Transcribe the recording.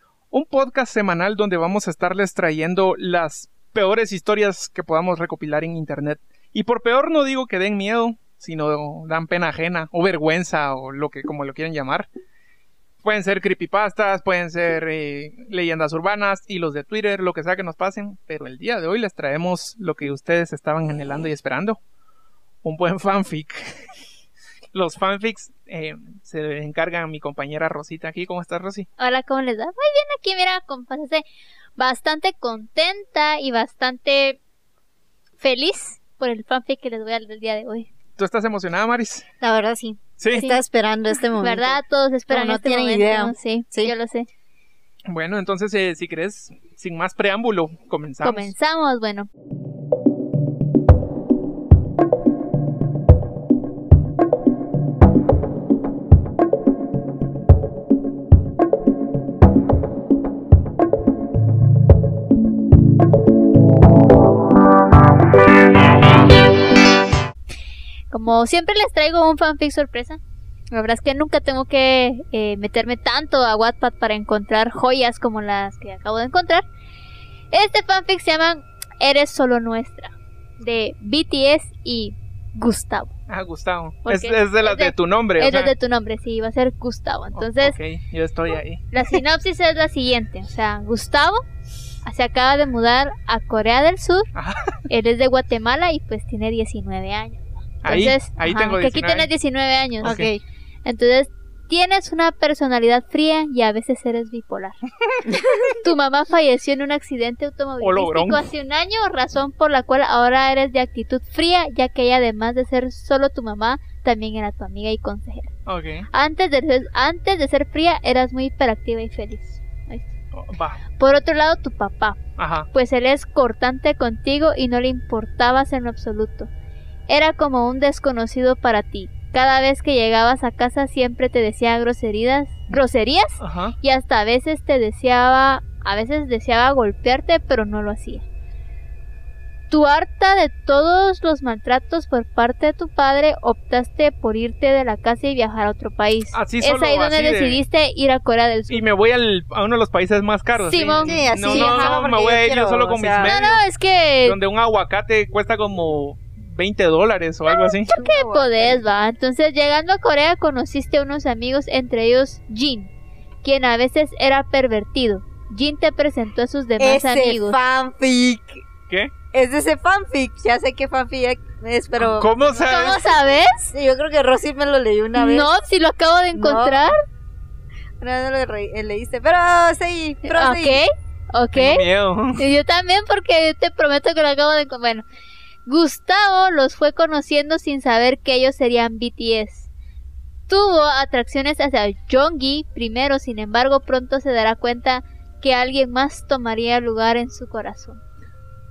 un podcast semanal donde vamos a estarles trayendo las peores historias que podamos recopilar en internet. Y por peor no digo que den miedo, sino dan pena ajena o vergüenza o lo que como lo quieran llamar. Pueden ser creepypastas, pueden ser eh, leyendas urbanas y los de Twitter, lo que sea que nos pasen, pero el día de hoy les traemos lo que ustedes estaban anhelando y esperando, un buen fanfic. los fanfics eh, se encargan mi compañera Rosita aquí. ¿Cómo estás, Rosy? Hola, ¿cómo les va? Muy bien, aquí mira, compásase bastante contenta y bastante feliz por el fanfic que les voy a dar el día de hoy. ¿Tú estás emocionada, Maris? La verdad sí. Sí. Está esperando este momento. ¿Verdad? Todos esperan No, no este tienen momento. idea. Sí, Sí. yo lo sé. Bueno, entonces, eh, si querés, sin más preámbulo, comenzamos. Comenzamos, bueno. Como siempre les traigo un fanfic sorpresa. La verdad es que nunca tengo que eh, meterme tanto a Wattpad para encontrar joyas como las que acabo de encontrar. Este fanfic se llama Eres solo nuestra de BTS y Gustavo. Ah, Gustavo. ¿Por Es, qué? es de las Es de- de, tu nombre. o es sea. de tu nombre, sí, va a ser Gustavo. O- Entonces, ok, yo estoy ahí. la sinopsis es la siguiente, o sea, Gustavo se acaba de mudar a Corea del Sur. Ajá. Él es de Guatemala y pues tiene 19 años. Ahí, Entonces, ahí ajá, tengo que aquí 19. tienes 19 años. Ok. Entonces, tienes una personalidad fría y a veces eres bipolar. tu mamá falleció en un accidente logrón. automovilístico hace un año, razón por la cual ahora eres de actitud fría, ya que ella además de ser solo tu mamá, también era tu amiga y consejera. Ok, Antes de ser, antes de ser fría, eras muy hiperactiva y feliz. Ahí está. oh, va. Por otro lado, tu papá, Ajá. pues él es cortante contigo y no le importabas en lo absoluto. Era como un desconocido para ti. Cada vez que llegabas a casa siempre te decía groserías, groserías Ajá. y hasta a veces te deseaba, a veces deseaba golpearte, pero no lo hacía. Tu harta de todos los maltratos por parte de tu padre, optaste por irte de la casa y viajar a otro país. Así es solo, ahí donde así de- decidiste ir a Corea del Sur. Y me voy al, a uno de los países más caros. sí. Simón. Sí, así, No, no, ajá, no, me porque voy yo a ir yo quiero, solo o con sea, mis No, medios. no, es que Donde un aguacate cuesta como 20 dólares o algo así. te podés, va. Entonces, llegando a Corea, conociste a unos amigos, entre ellos Jin, quien a veces era pervertido. Jin te presentó a sus demás Ese amigos. fanfic. ¿Qué? Es de ese fanfic. Ya sé qué fanfic es, pero ¿Cómo ¿Cómo sabes? sabes? Sí, yo creo que Rosy me lo leyó una vez. No, si lo acabo de No. encontrar. Una vez me lo re- eh, leíste. Pero sí, pero sí. Ok, ok. Tengo miedo. Y yo también porque te prometo que lo acabo de... encon- Bueno, Gustavo los fue conociendo sin saber que ellos serían BTS. Tuvo atracciones hacia Jongi primero, sin embargo pronto se dará cuenta que alguien más tomaría lugar en su corazón.